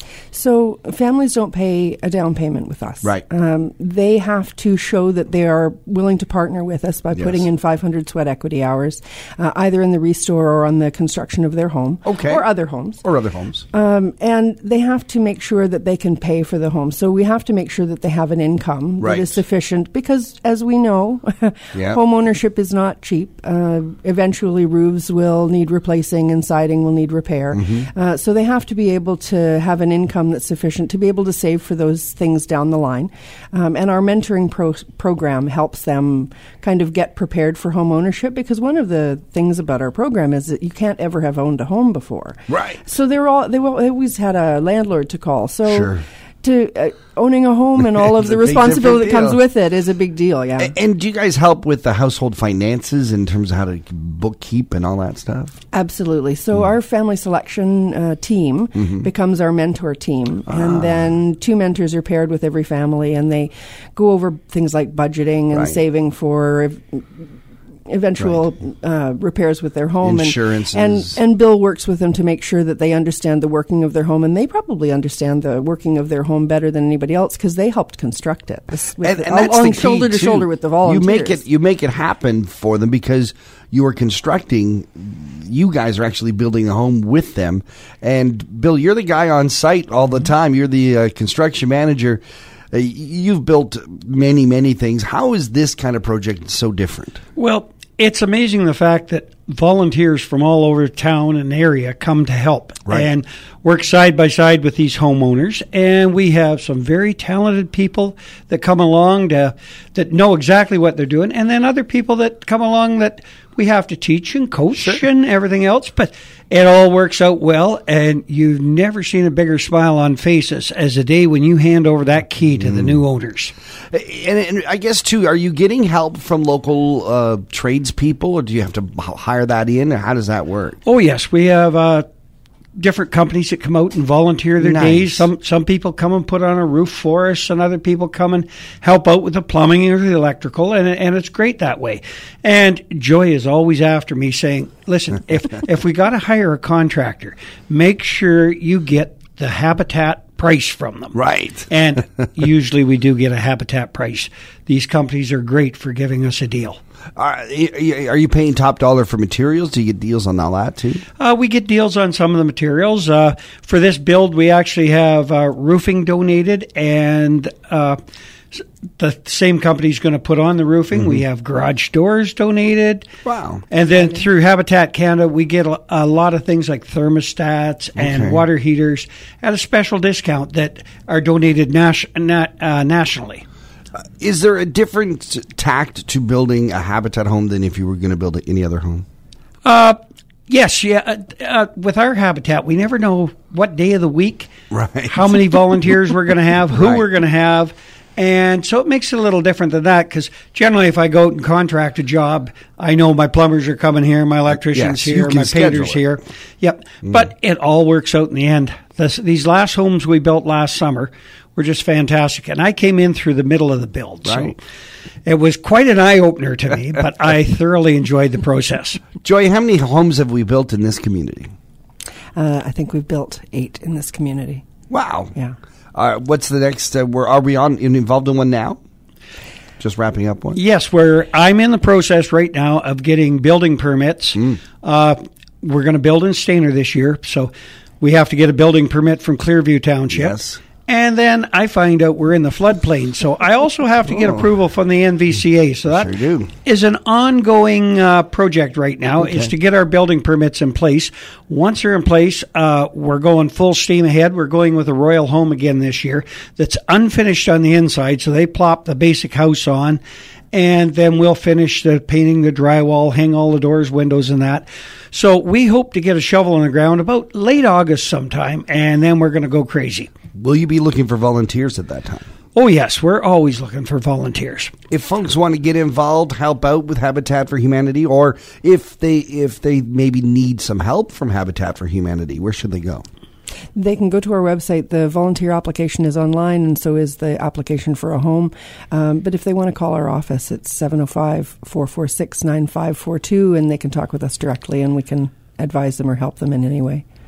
So families don't pay a down payment with us. Right. Um, they have to show that they are willing to partner with us by yes. putting in 500 sweat equity hours, uh, either in the ReStore or on the construction of their home. Okay. Or other homes. Or other homes. Um, and they have to make sure that they can pay for the home. So we have to make sure that they have an income right. that is sufficient because, as we know, yeah. home ownership is not cheap. Uh, eventually, roofs will need replacing and siding will need repair. Mm-hmm. Uh, so they have to be able to have an income income that's sufficient to be able to save for those things down the line. Um, and our mentoring pro- program helps them kind of get prepared for home ownership because one of the things about our program is that you can't ever have owned a home before. Right. So they're all they always had a landlord to call. So sure to uh, owning a home and all of the responsibility that comes with it is a big deal. Yeah. And, and, do you guys help with the household finances in terms of how to bookkeep and all that stuff? Absolutely. So mm. our family selection uh, team mm-hmm. becomes our mentor team, ah. and then two mentors are paired with every family, and they go over things like budgeting and right. saving for eventual right. uh, repairs with their home. Insurance and, and, and Bill works with them to make sure that they understand the working of their home, and they probably understand the working of their home better than anybody else because they helped construct it. With and, the, and that's the shoulder to shoulder with the volunteers. You make it you make it happen for them because you are constructing. You guys are actually building a home with them, and Bill, you're the guy on site all the time. You're the uh, construction manager. Uh, you've built many, many things. How is this kind of project so different? Well, it's amazing the fact that volunteers from all over town and area come to help right. and work side by side with these homeowners. And we have some very talented people that come along to, that know exactly what they're doing, and then other people that come along that we have to teach and coach sure. and everything else. But it all works out well, and you've never seen a bigger smile on faces as the day when you hand over that key to mm. the new owners. And, and, I guess too, are you getting help from local uh, tradespeople, or do you have to hire that in, or how does that work? Oh yes, we have. Uh, different companies that come out and volunteer their nice. days. Some some people come and put on a roof for us, and other people come and help out with the plumbing or the electrical, and and it's great that way. And Joy is always after me saying, "Listen, if if we got to hire a contractor, make sure you get the habitat." Price from them. Right. and usually we do get a habitat price. These companies are great for giving us a deal. Are, are you paying top dollar for materials? Do you get deals on all that too? Uh, we get deals on some of the materials. Uh, for this build, we actually have uh, roofing donated and uh, the same company's going to put on the roofing. We have garage doors donated. Wow. And then through Habitat Canada, we get a, a lot of things like thermostats and Okay. water heaters at a special discount that are donated nas- na- uh, nationally. Is there a different tact to building a habitat home than if you were going to build any other home? Uh, yes, yeah. Uh, uh, with our habitat, we never know what day of the week, Right. how many volunteers we're going to have, who Right. we're going to have. And so it makes it a little different than that because generally, if I go out and contract a job, I know my plumbers are coming here, my electricians Yes, here, my painters it. here. Yep. But it all works out in the end. This, these last homes we built last summer were just fantastic. And I came in through the middle of the build. Right. So it was quite an eye opener to me, but I thoroughly enjoyed the process. Joy, how many homes have we built in this community? Uh, I think we've built eight in this community. Wow. Yeah. Uh, what's the next? Uh, where are we on involved in one now? Just wrapping up one. Yes, where I'm in the process right now of getting building permits. Uh, we're going to build in Stayner this year, so we have to get a building permit from Clearview Township. Yes. And then I find out we're in the floodplain, so I also have to get Oh. approval from the NVCA. So that Sure is an ongoing uh, project right now. Is to get our building permits in place. Once they're in place, uh, we're going full steam ahead. We're going with a royal home again this year. That's unfinished on the inside, so they plop the basic house on, and then we'll finish the painting, the drywall, hang all the doors, windows, and that. So we hope to get a shovel in the ground about late August sometime, and then we're going to go crazy. Will you be looking for volunteers at that time? Oh yes, we're always looking for volunteers. If folks want to get involved, help out with Habitat for Humanity, or if they if they maybe need some help from Habitat for Humanity, where should they go? They can go to our website. The volunteer application is online, and so is the application for a home. Um, but if they want to call our office, it's 705 446 9542, and they can talk with us directly, and we can advise them or help them in any way.